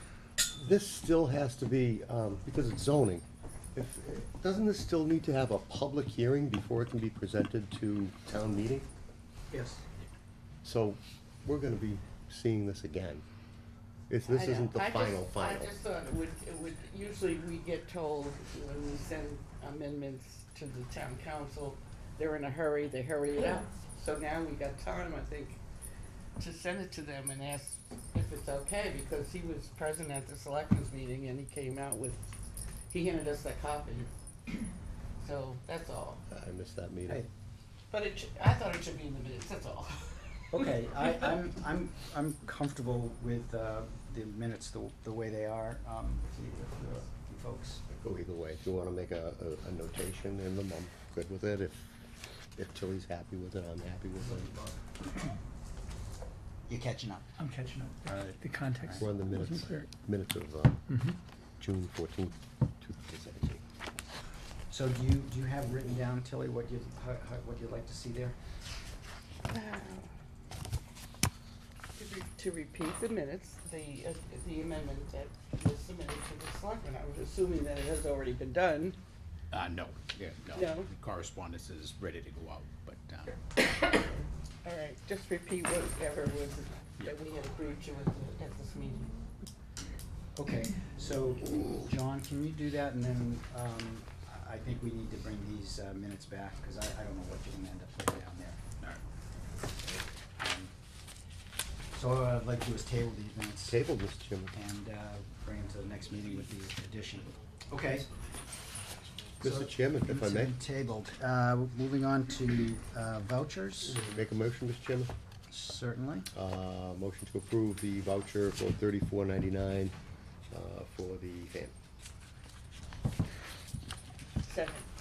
this still has to be, um, because it's zoning, if, doesn't this still need to have a public hearing before it can be presented to town meeting? Yes. So, we're gonna be seeing this again. If this I know. isn't the I just- final final. I just thought it would, it would, usually we get told when we send amendments to the town council, they're in a hurry, they hurry it up. So now we got time, I think, to send it to them and ask if it's okay, because he was present at the selectmen's meeting and he came out with, he handed us that copy. So that's all. I missed that Hey, meeting. But it, should- I thought it should be in the minutes, that's all. okay, I, I'm, I'm, I'm comfortable with, uh, the minutes the, the way they are, um, if you, if you- you folks. Go either way, if you wanna make a, a, a notation in them, I'm good with it, if, if Tilly's happy with it, I'm happy with it. You're catching up. I'm catching up. All right. The context. We're on the wasn't minutes, clear. minutes of, uh, Mhm. June fourteenth, two thousand seventeen. So do you, do you have written down, Tilly, what you, how, how, what you'd like to see there? To re- To repeat the minutes, the, uh, the amendment that was submitted to the selectmen, I was assuming that it has already been done. Uh, no, yeah, no. No. The Correspondence is ready to go out, but, um, All right, just repeat whatever was, that we had agreed to at, the- at this meeting. Okay, so, John, can you do that, and then, um, I- I think we need to bring these, uh, minutes back, cause I, I don't know what you're gonna end up putting down there. Um, So what I'd like to do is table these minutes. Table, Mr. Chairman. and uh, bring him to the next meeting with the addition. Okay. So- Mr. Chairman, if I Minutes may, have been Tabled. Uh, Moving on to uh, vouchers, make a motion, Mr. Chairman. certainly. Uh, motion to approve the voucher for thirty-four ninety-nine, uh, for the fan. Second,